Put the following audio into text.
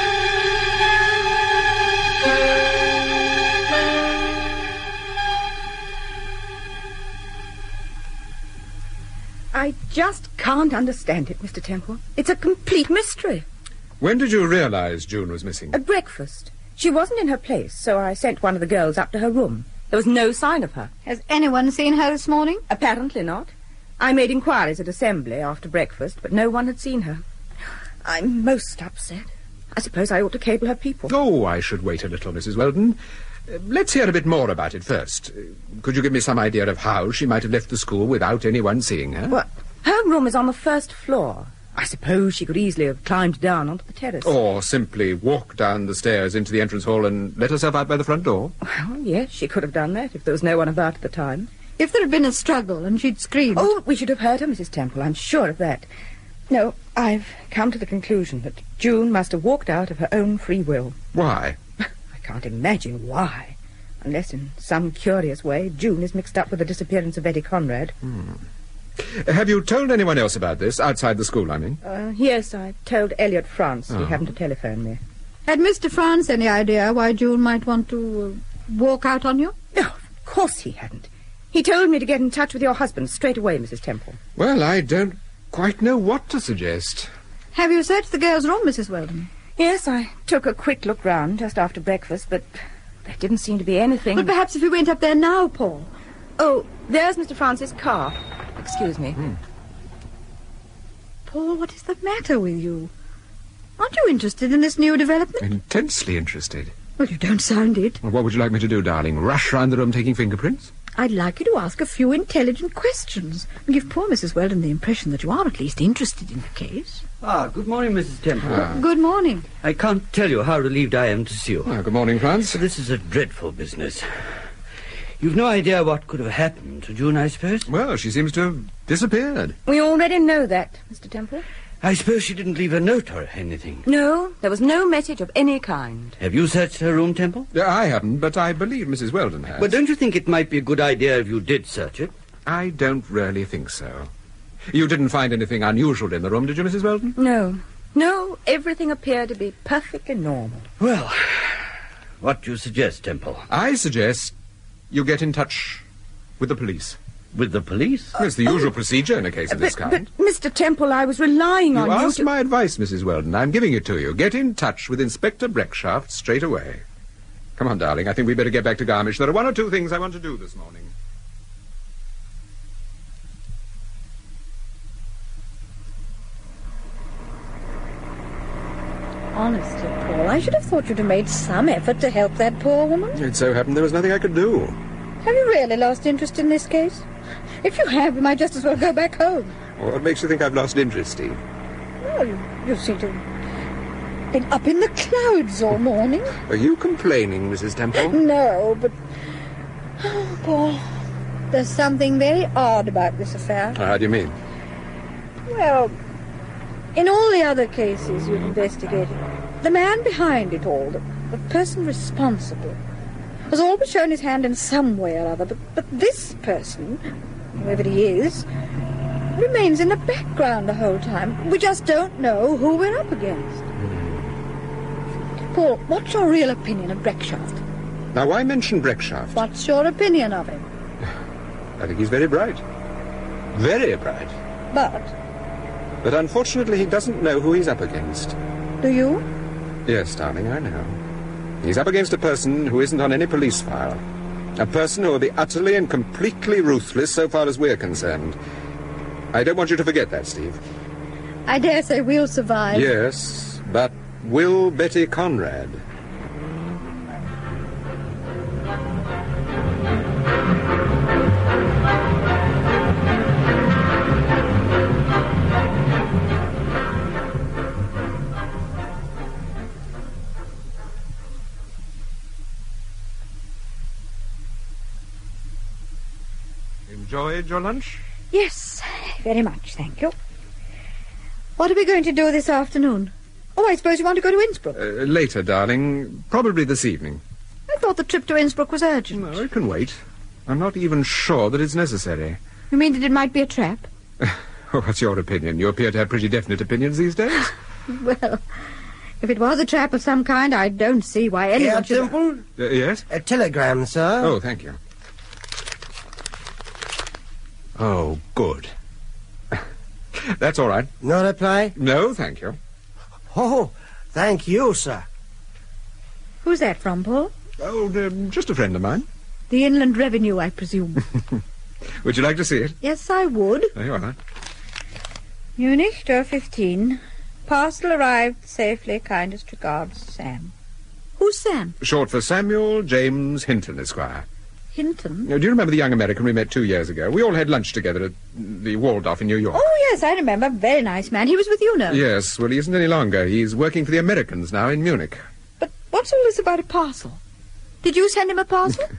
I just can't understand it, Mr. Temple. It's a complete mystery. When did you realize June was missing? At breakfast. She wasn't in her place, so I sent one of the girls up to her room. There was no sign of her. Has anyone seen her this morning? Apparently not. I made inquiries at assembly after breakfast, but no one had seen her. I'm most upset. I suppose I ought to cable her people. Oh, I should wait a little, Mrs. Weldon. Uh, Let's hear a bit more about it first. Uh, Could you give me some idea of how she might have left the school without anyone seeing her? Well, her room is on the first floor. I suppose she could easily have climbed down onto the terrace. Or simply walk down the stairs into the entrance hall and let herself out by the front door? Well, yes, she could have done that if there was no one about at the time. If there had been a struggle and she'd screamed. Oh, we should have heard her, Mrs. Temple. I'm sure of that. No, I've come to the conclusion that June must have walked out of her own free will. Why? I can't imagine why. Unless in some curious way June is mixed up with the disappearance of Eddie Conrad. Uh, Have you told anyone else about this, outside the school, I mean? Uh, yes, I told Elliot France. He happened to telephone me. Had Mr. France any idea why June might want to uh, walk out on you? No, of course he hadn't. He told me to get in touch with your husband straight away, Mrs. Temple. Well, I don't quite know what to suggest. Have you searched the girl's room, Mrs. Weldon? Yes, I took a quick look round just after breakfast, but there didn't seem to be anything. But perhaps if you went up there now, Paul. Oh, there's Mr. Francis Carr. Excuse me. Paul, what is the matter with you? Aren't you interested in this new development? Intensely interested. Well, you don't sound it. Well, what would you like me to do, darling? Rush round the room taking fingerprints? I'd like you to ask a few intelligent questions and give poor Mrs. Weldon the impression that you are at least interested in the case. Ah, good morning, Mrs. Temple. Ah. Good morning. I can't tell you how relieved I am to see you. Ah, good morning, France. This is a dreadful business. You've no idea what could have happened to June, I suppose? Well, she seems to have disappeared. We already know that, Mr. Temple. I suppose she didn't leave a note or anything. No, there was no message of any kind. Have you searched her room, Temple? Uh, I haven't, but I believe Mrs. Weldon has. Well, don't you think it might be a good idea if you did search it? I don't really think so. You didn't find anything unusual in the room, did you, Mrs. Weldon? No. No, everything appeared to be perfectly normal. Well, what do you suggest, Temple? I suggest you get in touch with the police. With the police? It's the usual procedure in a case of this Uh, oh. but, kind. but, Mr. Temple, I was relying You on you asked to... my advice, Mrs. Weldon. I'm giving it to you. Get in touch with Inspector Breckshaft straight away. Come on, darling. I think we better get back to Garmisch. There are one or two things I want to do this morning. Honestly, Paul, I should have thought you'd have made some effort to help that poor woman. It so happened there was nothing I could do. Have you really lost interest in this case? If you have, you might just as well go back home. What makes you think I've lost interest, Steve? Well, Oh, you, you seem to have been up in the clouds all morning. Are you complaining, Mrs. Temple? No, but. Oh, Paul. There's something very odd about this affair. Uh, How do you mean? Well, in all the other cases you've investigated, the man behind it all, the, the person responsible, has always shown his hand in some way or other, but, but this person, whoever he is, remains in the background the whole time. We just don't know who we're up against. Paul, what's your real opinion of Breckshaft? Now, why mention Breckshaft? What's your opinion of him? I think he's very bright. Very bright. But, But unfortunately, he doesn't know who he's up against. do you? Yes, darling, I know. He's up against a person who isn't on any police file. A person who will be utterly and completely ruthless so far as we're concerned. I don't want you to forget that, Steve. I dare say we'll survive. Yes, but will Betty Conrad? Enjoyed your lunch? Yes, very much, thank you. What are we going to do this afternoon? Oh, I suppose you want to go to Innsbruck. Uh, later, darling. Probably this evening. I thought the trip to Innsbruck was urgent. No, it can wait. I'm not even sure that it's necessary. You mean that it might be a trap? What's your opinion? You appear to have pretty definite opinions these days. Well, if it was a trap of some kind, I don't see why anyone Here, should... Temple. Uh, yes? A telegram, sir. Oh, thank you. Oh, good. That's all right. No reply? No, thank you. Oh, thank you, sir. Who's that from, Paul? Oh, um, just a friend of mine. The Inland Revenue, I presume. Would you like to see it? yes, I would. There you are. Munich, door 15. Parcel arrived safely. Kindest regards, Sam. Who's Sam? Short for Samuel James Hinton, Esquire. Hinton. Now, do you remember the young American we met two years ago? We all had lunch together at the Waldorf in New York. Oh, yes, I remember. Very nice man. He was with you now. Yes, well, he isn't any longer. He's working for the Americans now in Munich. But what's all this about a parcel? Did you send him a parcel?